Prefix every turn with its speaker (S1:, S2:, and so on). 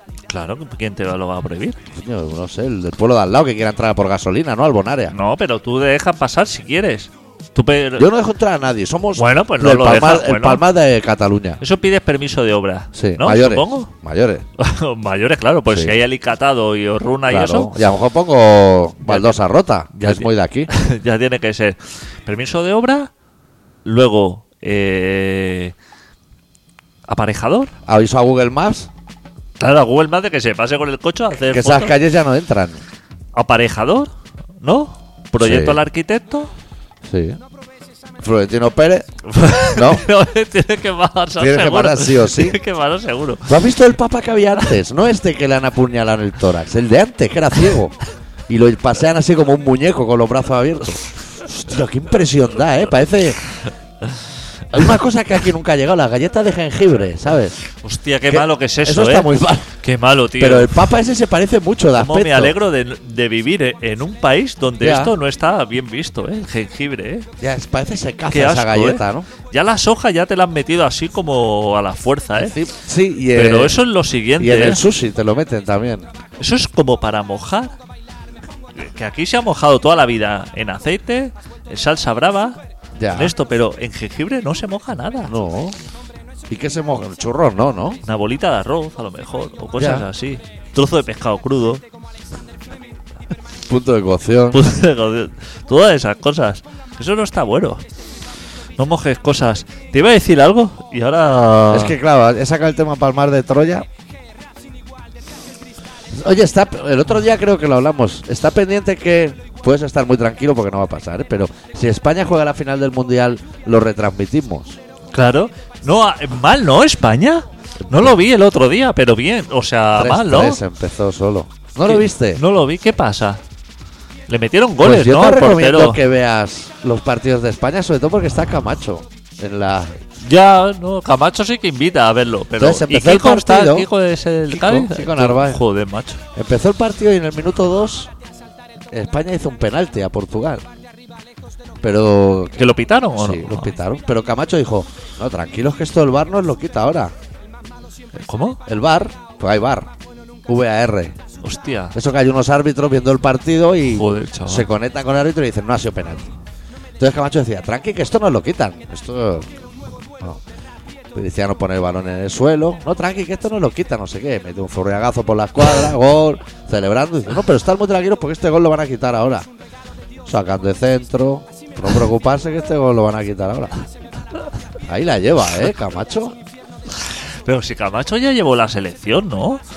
S1: Claro, ¿quién te lo va a prohibir?
S2: Coño, no sé, el del pueblo de al lado que quiera entrar por gasolina, ¿no? Al Bonaria.
S1: No, pero tú dejas pasar si quieres. Tú pe-
S2: Yo no dejo entrar a nadie, somos
S1: Bueno, pues no
S2: del
S1: lo
S2: Palmar-
S1: dejas,
S2: el
S1: bueno.
S2: Palmar de Cataluña.
S1: Eso pides permiso de obra.
S2: Sí,
S1: ¿no?
S2: mayores.
S1: Supongo.
S2: Mayores.
S1: mayores, claro, pues
S2: Sí.
S1: si hay alicatado y runa y
S2: claro.
S1: eso,
S2: Y a lo mejor pongo baldosa rota,
S1: ya
S2: que es
S1: ti-
S2: muy de aquí.
S1: ya tiene que ser permiso de obra, luego eh, aparejador.
S2: Aviso a Google Maps
S1: Claro, a Google Maps de que se pase con el coche a hacer
S2: que esas
S1: fotos.
S2: calles ya no entran.
S1: aparejador, ¿no? Proyecto
S2: Sí.
S1: al arquitecto.
S2: Sí. Florentino Pérez. No.
S1: tiene que parar
S2: Tiene que
S1: seguro.
S2: parar sí o sí.
S1: Tiene que parar seguro.
S2: ¿Tú has visto el papa que había antes? No este que le han apuñalado en el tórax, el de antes, que era ciego. Y lo pasean así como un muñeco con los brazos abiertos. Hostia, qué impresión da, ¿eh? Parece... Hay una cosa que aquí nunca ha llegado, las galletas de jengibre, ¿sabes?
S1: Hostia, qué,
S2: Que-
S1: malo que es eso,
S2: eso está
S1: ¿eh?
S2: muy mal.
S1: Qué malo, tío.
S2: Pero el papa ese se parece mucho de
S1: Cómo
S2: aspecto.
S1: me alegro de, de vivir eh, en un país donde
S2: Ya.
S1: esto no está bien visto, ¿eh? El jengibre, ¿eh?
S2: Ya, es- parece se caza
S1: Qué
S2: esa
S1: asco,
S2: galleta,
S1: ¿eh?
S2: ¿no?
S1: Ya las hojas ya te las han metido así como a la fuerza, ¿eh?
S2: Sí, sí, y, en-
S1: Pero eso es lo
S2: y
S1: siguiente,
S2: en
S1: ¿eh?
S2: el sushi te lo meten también.
S1: Eso es como para mojar. Que aquí se ha mojado toda la vida en aceite, en salsa brava,
S2: Ya.
S1: en esto, pero en jengibre no se moja nada.
S2: No. ¿Y qué se moja? El churro no, ¿no?
S1: Una bolita de arroz, a lo mejor, o cosas
S2: Ya.
S1: así. Trozo de pescado crudo,
S2: Punto de cocción.
S1: todas esas cosas. Eso no está bueno. No mojes cosas. Te iba a decir algo y ahora.
S2: Es que claro, he sacado el tema Palmar de Troya. Oye, está el otro día creo que lo hablamos. Está pendiente que puedes estar muy tranquilo porque no va a pasar, ¿eh? pero si España juega la final del mundial lo retransmitimos.
S1: Claro. No, a- mal, ¿no? España. No lo vi el otro día, pero bien. O sea, mal, ¿no?
S2: 3-3 empezó solo. ¿No lo
S1: ¿Qué-
S2: viste?
S1: No lo vi. ¿Qué pasa? Le metieron
S2: Pues
S1: goles,
S2: yo
S1: ¿no?
S2: te
S1: al
S2: recomiendo
S1: portero.
S2: que veas los partidos de España, sobre todo porque está Camacho en la
S1: Ya, no. Camacho sí que invita a verlo. Pero
S2: Entonces
S1: ¿Y
S2: empezó el
S1: Kiko está?
S2: partido.
S1: ¿Kiko es el
S2: Kiko,
S1: Cádiz?
S2: Kiko Narváez.
S1: Joder, macho.
S2: Empezó el partido y en el minuto 2 España hizo un penalti a Portugal. Pero
S1: ¿Que lo pitaron o
S2: Sí,
S1: no?
S2: los pitaron. Pero Camacho dijo, no, tranquilos que esto el bar nos lo quita ahora.
S1: ¿Cómo?
S2: El bar, pues hay bar. VAR.
S1: Hostia.
S2: Eso que hay unos árbitros viendo el partido y
S1: Joder, chaval.
S2: se conectan con el árbitro y dicen, no ha sido penalti. Entonces Camacho decía, tranqui que esto nos lo quitan. Esto... No. Y Decía no poner el balón en el suelo. No, tranqui, que esto nos lo quitan, no sé qué. Mete un furriagazo por la escuadra, gol, celebrando. Dice, no, pero estar muy tranquilos porque este gol lo van a quitar ahora. Sacan de centro. No preocuparse que este gol lo van a quitar ahora. Ahí la lleva, ¿eh, Camacho?
S1: Pero si Camacho ya llevó la selección, ¿no?